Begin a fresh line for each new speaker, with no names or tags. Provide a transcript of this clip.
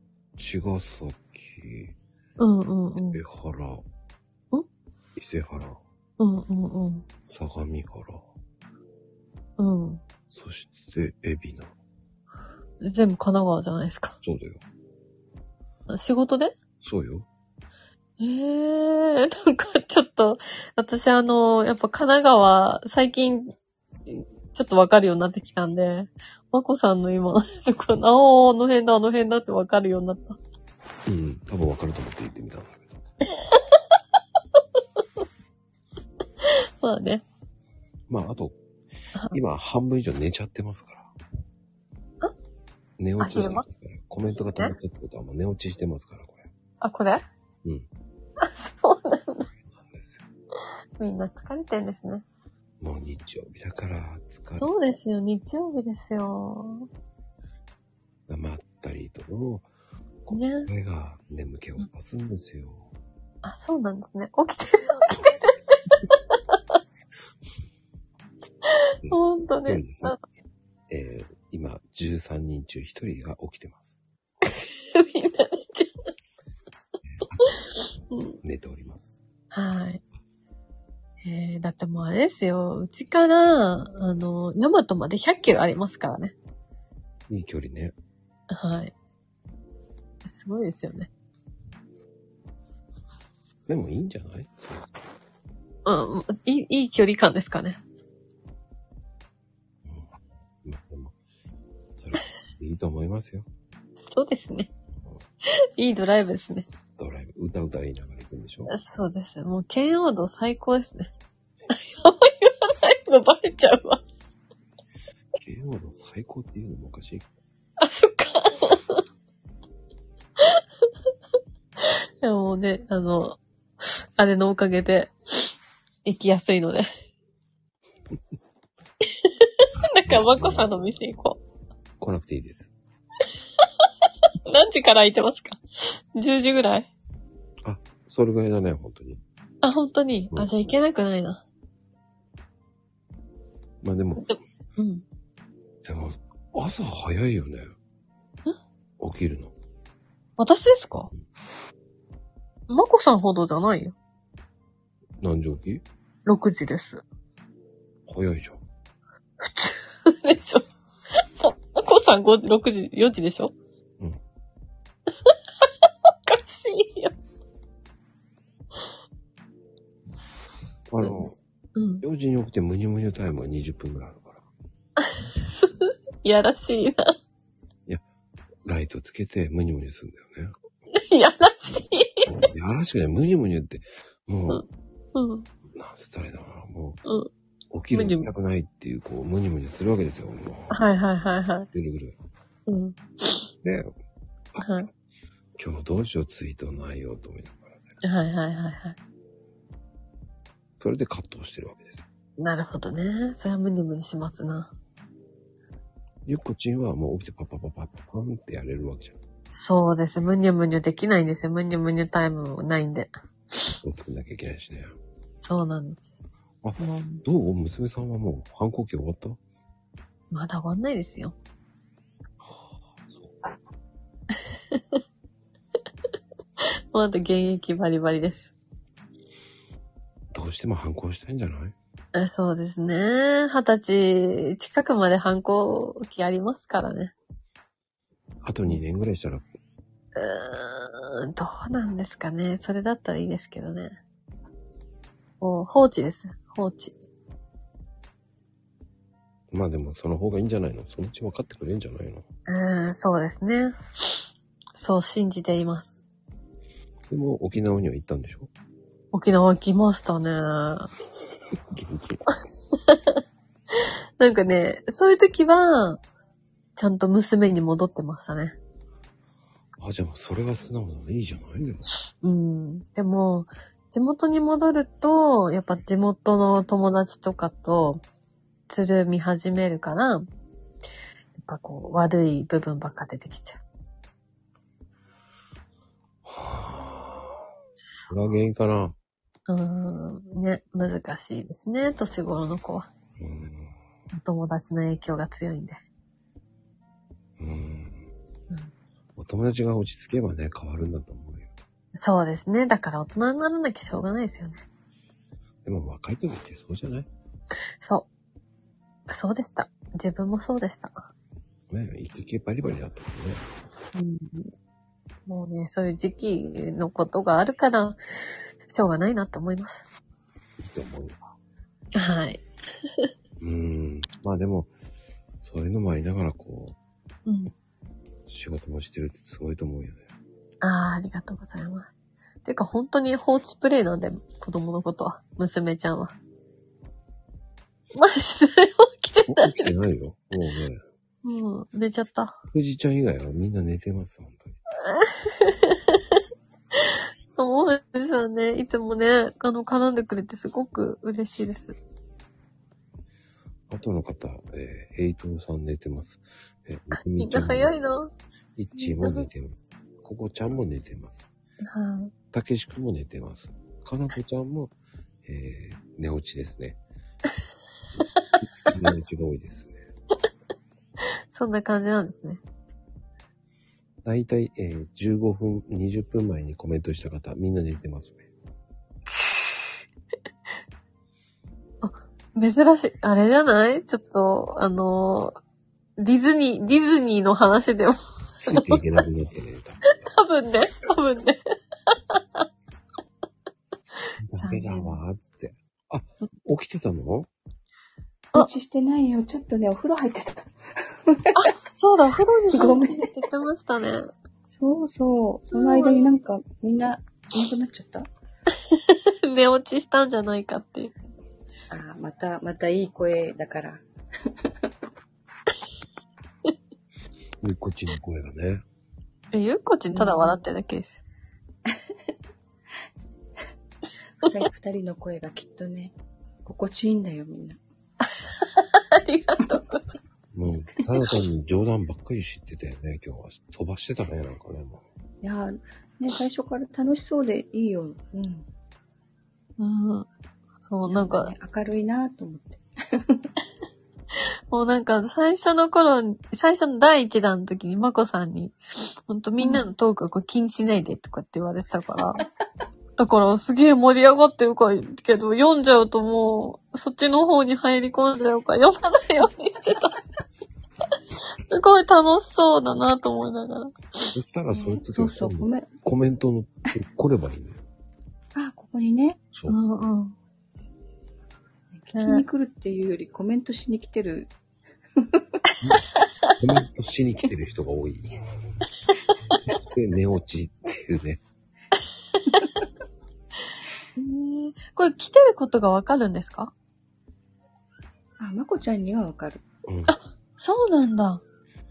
日、茅ヶ崎、
うん、うん、うん
江。原、
ん
伊勢原、
うんうん
相模原、
うん。うん。
そして海老名。
全部神奈川じゃないですか。
そうだよ。
仕事で
そうよ。
ええー、 なんかちょっと、私あの、やっぱ神奈川、最近、ちょっとわかるようになってきたんで、まこさんの今のところ、ああ、あの辺だ、あの辺だってわかるようになった。
うん、多分わかると思って言ってみたんだけど。
そうだね。
まあ、あと、今半分以上寝ちゃってますから。寝落ちしてますから。コメントが止まったってことはもう寝落ちしてますから、これ。
あ、これ
うん。
あ、そうなんだ。
なんですよ。
みんな疲れてんですね。
もう日曜日だから疲れ
そうですよ、日曜日ですよ。
まったりとの、
ね。
これが眠気を出すんですよ。
あ、そうなんですね。起きてる、起きてる。ほんと
そう
ね。
ですね。えー今、13人中1人が起きてます。
みんな寝ちゃう。うん
寝ております。
はい。えー、だってもうあれですよ。うちから、あの、ヤマトまで100キロありますからね。
いい距離ね。
はい。すごいですよね。
でもいいんじゃない
うん、いい、いい距離感ですかね。
まあでも、それ、いいと思いますよ。
そうですね。 いいドライブですね。
ドライブ、歌歌いながら行くんでしょ
そうです。もう、圏央道最高ですね。 あんま言わないのバレちゃうわ。
慶応の最高っていうのもおかしい。
あ、そっか。 でもね、あの、あれのおかげで、行きやすいので。 だから、まこさんの店行こ
来なくていいです。
う。何時から空いてますか ?10 時ぐらい
それぐらいだね、本当に。
あ、本当に
う
あ、
ん
じゃあ行けなくないな。
まあでも、
うん。
でも、朝早いよね。起きるの。
私ですかまこさんほどじゃないよ。
何時起き
6時です。
早いじゃん。
普通でしょ。まこさん5時、6時、4時でしょ
うん
おかしいよ。
あの、
うん。
4時に起きてムニュムニュタイムが20分ぐらいあるから。
い やらしいな。
ライトつけてムニュムニュするんだよね。
いやらしい。
いやらしくない。ムニュムニュって、も
うん。
う、なんつったらいいのかな。も
うん。
う、起きるのしたくないっていう、こう、ムニュムニュするわけですよ。も
はいはいはいはい。
う、ぐるぐる。
うん。
で、
はい。
今日どうしよう、ツイートの内容と思いながらね。
はいはいはいは
それで葛藤してるわけですよ。
い。なるほどね。それはムニムニしますな。
ゆっこちんはもう起きてパッパッパッパッパパンってやれるわけじゃん。
そうです。ムニュムニュできないんですよ。ムニュムニュタイムもないんで。
起きなきゃいけないしね。
そうなんですよ。
あ
もう
どう娘さんはもう反抗期終わった
まだ終わんないですよ。
そう。
もうあと現役バリバリです。
どうしても反抗したいんじゃない
えそうですね。二十歳近くまで反抗期ありますからね。
あと2年ぐらいしたら、
うーん、どうなんですかね。それだったらいいですけどね。もう放置です。放置。
まあでもその方がいいんじゃないのそのうち分かってくれるんじゃないの
うーん、そうですね。そう信じています。
でも沖縄には行ったんでしょ
沖縄来ましたね。
元気。
なんかね、そういう時は、ちゃんと娘に戻ってましたね。
あ、じゃあもうそれが素直なのいいじゃないでも。
うん。でも、地元に戻ると、やっぱ地元の友達とかと、つるみ始めるから、やっぱこう、悪い部分ばっか出てきちゃう。
それが原因かな。
うーん、ね、難しいですね、年頃の子は。
うん。
お友達の影響が強いんで。
うん
うん。
お友達が落ち着けばね、変わるんだと思うよ。
そうですね。だから大人にならなきゃしょうがないですよね。
でも若い時ってそうじゃない
そう。そうでした。自分もそうでした。
ねえ、イケイケバリバリだったもんね。
うん、もうね、そういう時期のことがあるから、しょうがないなって思います。
いいと思うよ。
はい。
うーん。まあでも、そういうのもありながら、こ
うん。
う、仕事もしてるってすごいと思うよ ね。
ああ、ありがとうございます。てか本当に放置プレイなんで、子供のことは、娘ちゃんは。マジそれを着てた
僕。起きてないよ。もうね、
うん、寝ちゃった。
富士ちゃん以外はみんな寝てます、本当に。
そうですよね。いつもね、あの、絡んでくれてすごく嬉しいです。
あとの方、えー、ヘイトさん寝てます。えー、
みん
み
な早いな。は
イッチーも寝てます。ココちゃんも寝てます。
い。
たけしくんも寝てます。かなこちゃんも、えー、寝落ちです ね。寝落ちが多いですね。
そんな感じなんですね。
だいたい、えー、15分、20分前にコメントした方、みんな寝てますね。
珍しい。あれじゃないちょっと、あのーディズニー、ディズニーの話でも、
ついていけなくなってね、多
多分ね、多分ね。
分ダメだわーっつって。あ、起きてたの
あ
落ちしてないよ。ちょっとね、お風呂入ってた。
そうだ、お風呂に
ごめん
入っててましたね。
そうそう。その間になんか、みんな、いなくなっちゃった。
寝落ちしたんじゃないかっていう。
ああ、また、またいい声だ から。
ゆっこっちの声がね。
えゆっこちんただ笑ってるだけです。
二人二人の声がきっとね、心地いいんだよ、みんな。
ありがとうございます。
もう、ただ単に冗談ばっかり知ってたよね、今日は。飛ばしてたね、なんかね、も
いやーね、最初から楽しそうでいいよ。うん。
うん。そう、なんか
ね、、明るいなと思って。
もうなんか、最初の頃、最初の第一弾の時に、まこさんに、ほんとみんなのトークをこう気にしないでとかって言われてた から。だから、すげえ盛り上がってるから、けど、読んじゃうともう、そっちの方に入り込んじゃうから、読まないようにして た。すごい楽しそうだなと思いながら。
う。そしたら、そういう時
そ
は
うそう、ごめん。
コメントの、来ればいいんだよ。
あ、ここにね、
そうう。
んうん。
聞きに来るっていうよりコメントしに来てる。
コメントしに来てる人が多い。で、寝落ちっていうね。
へーこれ来てることがわかるんですか
あ、まこちゃんにはわかる。
うん。
そうなんだ。